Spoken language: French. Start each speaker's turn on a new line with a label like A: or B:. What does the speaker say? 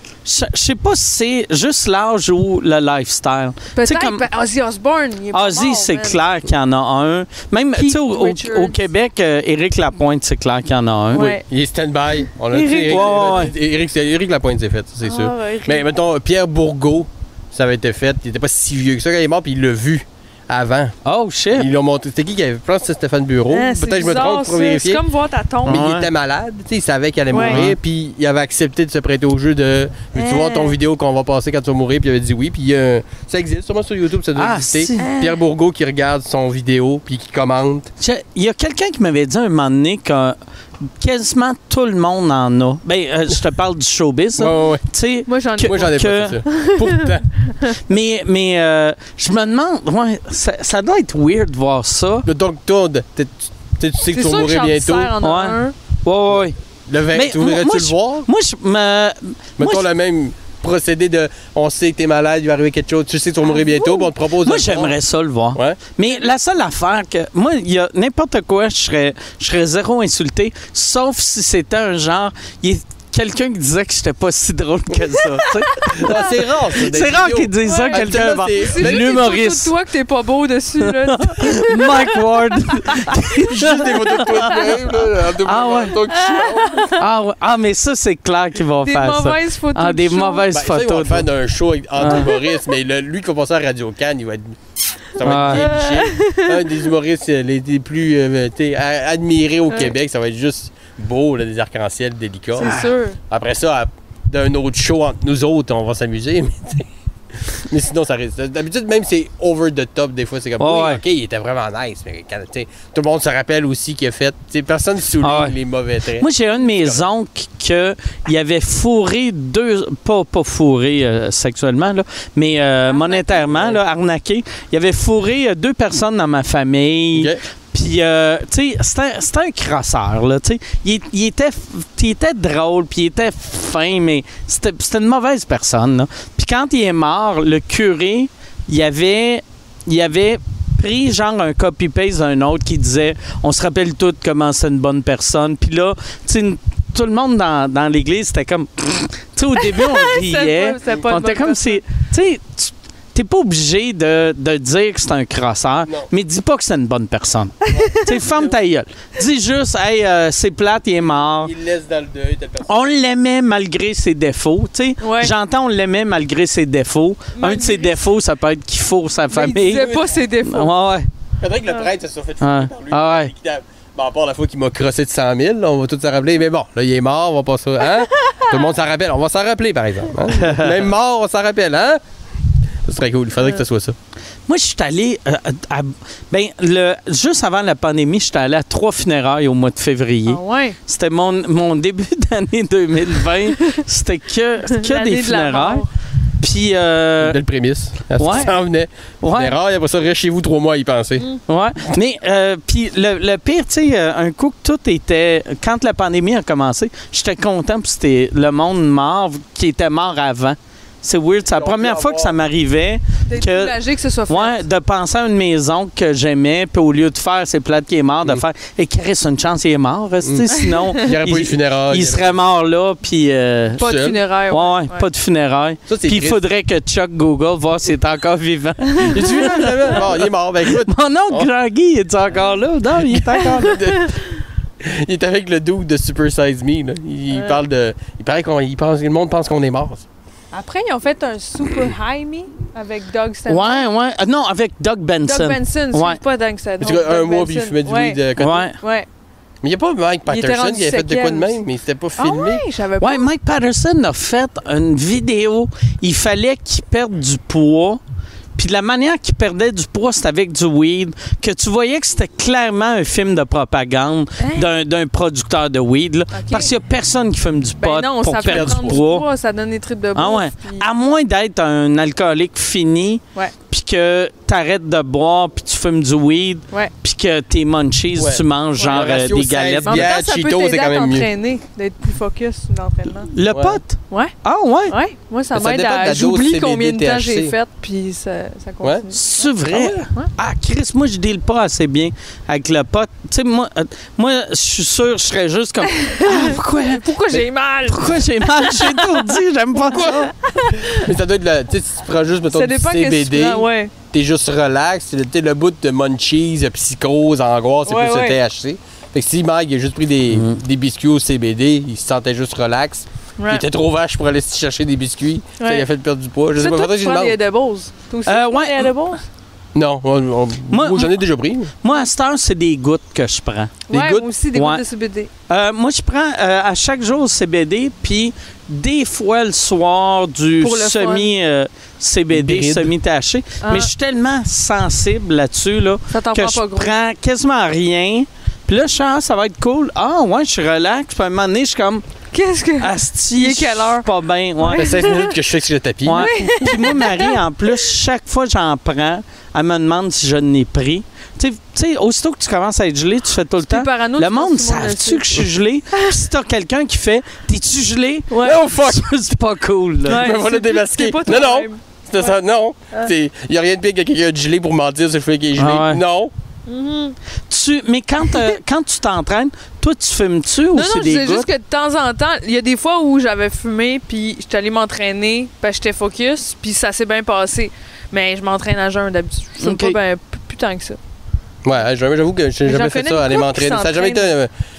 A: je je sais pas si c'est juste l'âge ou le lifestyle. sais,
B: Peut-être
A: comme-
B: ben, Ozzy Osbourne, il est pas
A: Ozzy,
B: mort,
A: c'est
B: man.
A: clair qu'il y en a un. Même, tu sais, au, au-
B: Richards.
A: au Québec, euh, Éric Lapointe, c'est clair qu'il y en a un.
B: Ouais.
C: Il est stand-by. On l'a
A: Éric,
C: dit, Éric,
A: ouais, ouais,
C: Éric- c'est- Éric Lapointe s'est fait, c'est sûr.
B: Ah, ouais,
C: Mais mettons, Pierre Bourgault, ça avait été fait. Il était pas si vieux que ça quand il est mort, puis il l'a vu avant.
A: Oh, shit.
C: Ils l'ont monté. C'était qui qui avait. Je pense que c'était Stéphane Bureau.
B: Ah, c'est
C: Peut-être que je me
B: bizarre,
C: trompe pour
B: ça.
C: vérifier.
B: C'est comme voir ta tombe.
C: Mais il
A: Ah Ouais.
C: était malade, tu sais, il savait qu'il allait
B: Ouais.
C: mourir, puis il avait accepté de se prêter au jeu de Veux-tu
A: Eh.
B: Hein.
C: voir ton vidéo qu'on va passer quand tu vas mourir? Puis il avait dit oui, puis euh, ça existe sûrement sur YouTube, ça doit
A: Ah,
C: exister.
A: si.
C: Pierre Bourgault qui regarde son vidéo, puis qui commente.
A: Je- Il y a quelqu'un qui m'avait dit un moment donné que quasiment tout le monde en a. Ben, euh, je te parle du showbiz, là.
C: Ouais, ouais, ouais.
A: Tu sais,
B: Moi, j'en ai.
A: Que-
C: Moi, j'en ai pas, c'est ça. Pourtant.
A: mais, mais euh, je me demande, ouais, ça, ça doit être weird de voir ça.
C: Donc, Todd, t'es- tu tu sais que
B: C'est
C: tu vas
B: sûr que
C: mourir
B: Charles
C: bientôt.
B: Serre en a
A: Ouais.
B: un.
A: Ouais, ouais, ouais. Mais
C: Le verre, tu
A: moi- moi,
C: voudrais-tu le
A: je-
C: voir?
A: Moi, je me.
C: Mettons
A: moi, je-
C: le même procédé de on sait que t'es malade, il va arriver quelque chose, tu sais que tu vas mourir bientôt, puis on te propose
A: Ah, Moi,
C: de le voir.
A: j'aimerais ça le voir.
C: Ouais.
A: Mais la seule affaire que. Moi, il y a n'importe quoi, je serais, je serais zéro insulté, sauf si c'était un genre. il y a Quelqu'un qui disait que j'étais pas si drôle que ça. tu sais.
C: Ah, c'est rare, ça, des
A: C'est rare
C: vidéos.
A: qu'ils disent ça,
C: Ah,
A: quelqu'un.
C: là,
A: va-
C: c'est-
B: C'est
C: Ben,
B: juste
A: le
B: une
A: humoriste.
B: photo de toi que t'es pas beau dessus. Là.
A: Mike Ward.
C: Juste des photos de toi de même, là, en double-
A: Ah ouais.
C: en tant que chien.
A: Ah, ouais. Ah, mais ça, c'est clair qu'ils vont
B: des
A: faire ça.
B: mauvaises photos.
A: Ah,
B: de
A: des
B: show.
A: mauvaises
C: Ben, ça, ils vont
A: photos.
C: le faire d'un show avec- entre
A: Ah.
C: humoristes, mais le- lui qui va passer à Radio Cannes, il va être. Ça va
A: Ouais.
C: être bien biché. Un des humoristes euh, les, les plus euh, t'sais, a- admirés au
B: Ouais.
C: Québec, ça va être juste beau, là, des arcs-en-ciel délicats.
A: Ah.
B: C'est sûr.
C: Après ça, à- d'un autre show entre nous autres, on va s'amuser. Mais, t'sais, mais sinon, ça reste. D'habitude, même c'est over the top, des fois, c'est comme.
A: Ouais,
C: oui,
A: ouais.
C: OK, il était vraiment nice. Mais quand, t'sais, tout le monde se rappelle aussi qu'il a fait. t'sais, Personne ne souligne
A: Ah ouais.
C: les mauvais traits.
A: Moi, j'ai un de mes oncles que il avait fourré deux, pas, pas fourré euh, sexuellement, là, mais euh, monétairement, là, arnaqué. Il avait fourré euh, deux personnes dans ma famille.
C: Ok.
A: Puis, euh, tu sais, c'était c'était un crosseur, là, tu sais. Il, est- il était, il était drôle, puis il était fin, mais c'était c'était une mauvaise personne, là. Puis quand il est mort, le curé, il avait, il avait pris, genre, un copy-paste d'un autre qui disait « On se rappelle tous comment c'est une bonne personne. » Puis là, tu sais, une- tout le monde dans, dans l'église, c'était comme... Tu sais, au début, on
B: C'était
A: riait.
B: pas- c'était pas
A: on
B: une
A: était
B: bonne
A: comme si... Tu sais, tu- t'es pas obligé de, de dire que c'est un crosseur,
C: Non.
A: mais dis pas que c'est une bonne personne. Tu sais, ferme ta gueule. Dis juste, hey, euh, c'est plate, il est mort.
C: Il laisse dans le deuil, telle personne.
A: On l'aimait malgré ses défauts, tu sais.
B: Ouais.
A: J'entends, on l'aimait malgré ses défauts. Un de ses défauts, ça peut être qu'il fourre sa
B: Mais Il
A: famille.
B: disait pas ses
A: Ah Ouais,
B: défauts.
A: ouais.
C: Faudrait que le prêtre se soit fait
A: Ah.
C: fouiller par lui.
A: Ah ouais.
C: Équitable. Bon, à part la fois qu'il m'a crossé de 100 000, là, on va tout s'en rappeler. Mais bon, là, il est mort, on va pas ça. Hein? tout le monde s'en rappelle. On va s'en rappeler, par exemple. hein? Même mort, on s'en rappelle, hein? Ce serait cool. Il faudrait que ce soit ça.
A: Moi, je suis allé. euh, à- à- ben, le, juste avant la pandémie, je suis allé à trois funérailles au mois de février.
B: Ah ouais.
A: C'était mon, mon début d'année 2020. C'était que, que
B: L'année
A: des
B: de la
A: funérailles.
B: mort.
A: Puis, euh,
C: Une Belle prémisse. À ce
A: ouais.
C: qui s'en venait.
A: ouais. Mm.
C: Mais rare, après ça, reste chez vous trois mois à y penser.
A: Ouais. Mais, euh, puis le, le pire, tu sais, euh, un coup que tout était. Quand la pandémie a commencé, j'étais content, puis c'était le monde mort qui était mort avant. C'est weird. C'est la
C: Ils ont pu
A: première fois que
C: avoir-
A: ça m'arrivait
B: C'est
A: Que-
B: magique que ce soit fait.
A: ouais, de penser à une maison que j'aimais, puis au lieu de faire c'est plate qui est mort, de
C: Mm.
A: faire et Chris, une chance, il est mort. tu sais, Sinon,
C: Il n'y aurait pas eu de funérailles.
A: Mm. Ah, il serait mort là, puis. euh,
B: Pas de
C: seul.
A: ouais,
B: funéraire.
A: ouais, pas de funérailles.
C: Ça,
A: Puis
C: c'est
A: il
C: triste.
A: faudrait que Chuck Google voir s'il est encore vivant. Oh.
C: Il est vivant, finalement? Bon, il est mort. Ben écoute,
A: Mon oncle Jean-Guy, est encore là? Non, il est encore là.
C: il est avec le doux de Super Size Me. là. Il, il
A: Euh.
B: Ouais.
C: parle de. Il paraît qu'on. il pense- Le monde pense qu'on est mort.
B: Après, ils ont fait un Super High Me avec Doug Stanton.
A: Ouais, ouais. Ah, non, avec Doug Benson.
B: Doug Benson, excuse
A: Ouais.
B: pas Doug Stanton.
C: En tout cas, un
B: Doug
C: mois, puis il
B: Benson.
C: fumait du
B: ouais.
C: weed de côté.
A: Ouais.
B: Ouais.
C: Mais il n'y a pas Mike
B: Il était
C: Patterson
B: rendu
C: qui avait fait de quoi de
B: septième.
C: même, mais c'était pas
B: Ah
C: filmé.
B: ouais, je savais pas.
A: Ouais, Mike Patterson a fait une vidéo. Il fallait qu'il perde du poids. Puis de la manière qu'il perdait du poids, c'était avec du weed, que tu voyais que c'était clairement un film de propagande
B: Hein?
A: d'un- d'un producteur de weed. là.
B: Ok.
A: Parce qu'il n'y a personne qui fume du pot
B: ben non,
A: pour
B: ça fait
A: perdre du
B: prendre du
A: poids.
B: poids, ça donne des tripes de bouffe.
A: Ah ouais.
B: puis-
A: À moins d'être un alcoolique fini,
B: Ouais.
A: puis que t'arrêtes de boire, puis tu fumes du weed,
B: Ouais.
A: puis que tes munchies,
C: Ouais.
A: tu manges
C: Ouais,
A: genre
C: le
A: euh,
C: ratio
A: des galettes.
B: Mais en même
C: Yeah,
B: temps, ça
C: Cheetos,
B: peut
C: c'est
B: t'aider
C: quand
B: à
C: même mieux.
B: t'entraîner, d'être plus focus sur l'entraînement.
A: Le
C: Ouais.
A: pote?
B: Ouais.
A: Ah ouais?
B: Ouais, moi, ça
C: Mais ça
B: m'aide
C: dépend de la
B: à...
C: dose
B: J'oublie
C: CBD,
B: combien de temps j'ai
C: THC.
B: fait, puis ça, ça continue.
A: C'est vrai?
B: ouais?
A: Ah, Chris, moi, je deal pas assez bien avec le pote. Tu sais, moi, euh, moi je suis sûr, je serais juste comme... Ah, pourquoi?
B: Pourquoi j'ai mal?
A: Pourquoi j'ai mal? J'ai tout dit, j'aime pas ça.
C: Mais ça doit être le. Tu sais, si tu prends juste, mettons,
B: Ça
C: du
B: dépend qu'est-ce que tu
C: CBD,
B: prends, ouais.
C: t'es juste relax. c'est le- Tu sais, le bout de munchies, euh, psychose, angoisse, c'est
B: Ouais,
C: plus
B: ouais.
C: le THC. Fait que si Mike, il a juste pris des,
A: Mhm.
C: des biscuits au CBD, il se sentait juste relax.
B: Ouais.
C: Il était trop vache pour aller chercher des biscuits. Ça,
B: Ouais.
C: il a fait perdre du poids. Je sais
B: Mais
C: pas,
B: toi,
C: faudrait que
B: tu
C: je
B: prends
C: demande.
B: des Edibles. Toi aussi,
A: Euh,
B: tu prends
A: ouais.
B: des Edibles?
C: Non, on- on-
A: Moi-
C: moi, j'en ai déjà pris.
A: Moi, à cette heure, c'est des gouttes que je prends.
C: Des
B: ouais,
C: gouttes?
B: moi aussi, des
A: Ouais.
B: gouttes de CBD.
A: Euh, moi, je prends euh, à chaque jour le CBD, puis des fois le soir du euh,
B: Pour le
A: semi-CBD,
C: Hybride.
A: semi-taché.
B: Ah.
A: Mais je suis tellement sensible là-dessus là,
B: Ça t'en
A: que
B: prend
A: je
B: pas gros.
A: prends quasiment rien. Puis là, je suis ah, ça va être cool. Ah, ouais, je suis relax. Puis à un moment donné, je suis comme,
B: Qu'est-ce que...
C: Ah,
A: asti,
B: Il
A: je
B: est
A: suis
B: quelle heure?
A: pas bien.
C: Ça
A: Ouais.
C: fait 5 minutes que je fixe le tapis.
A: Ouais. Puis moi, Marie, en plus, chaque fois que j'en prends, elle me demande si je n'ai pris. Tu sais- tu sais, aussitôt que tu commences à être gelé, tu fais tout le temps.
B: T'es parano,
A: Le
B: tu penses
A: monde,
B: tout le
A: savent-tu
B: le
A: que je suis gelé? Puis si t'as quelqu'un qui fait « T'es-tu gelé?
B: sait. Ouais. »
C: Oh fuck!
A: C'est pas cool, là.
C: Ouais. me
B: c'est
C: voilà
B: plus-
C: démasqué.
B: c'est pas
C: Non, non.
B: toi-même.
C: C'est ça, non. Il n'y a rien de pire que quelqu'un de gelé pour mentir sur le fait qu'il est gelé.
A: Ah ouais.
C: Non.
B: Mhm.
A: Tu, mais quand, euh, quand tu t'entraînes, toi, tu fumes-tu ou
B: Non,
A: c'est
B: non,
A: des
B: c'est
A: gouttes?
B: juste que de temps en temps, il y a des fois où j'avais fumé, puis j'étais allée m'entraîner, puis j'étais focus, puis ça s'est bien passé. Mais je m'entraîne à jeun d'habitude. Je fume
A: Ok.
B: pas ben, p- plus tant que ça.
C: Ouais, hein, j'avoue j'avoue que j'ai
B: Mais
C: jamais
B: j'en
C: fait
B: connais
C: ça, aller
B: beaucoup qui
C: m'entraîner. Ça n'a jamais été. euh,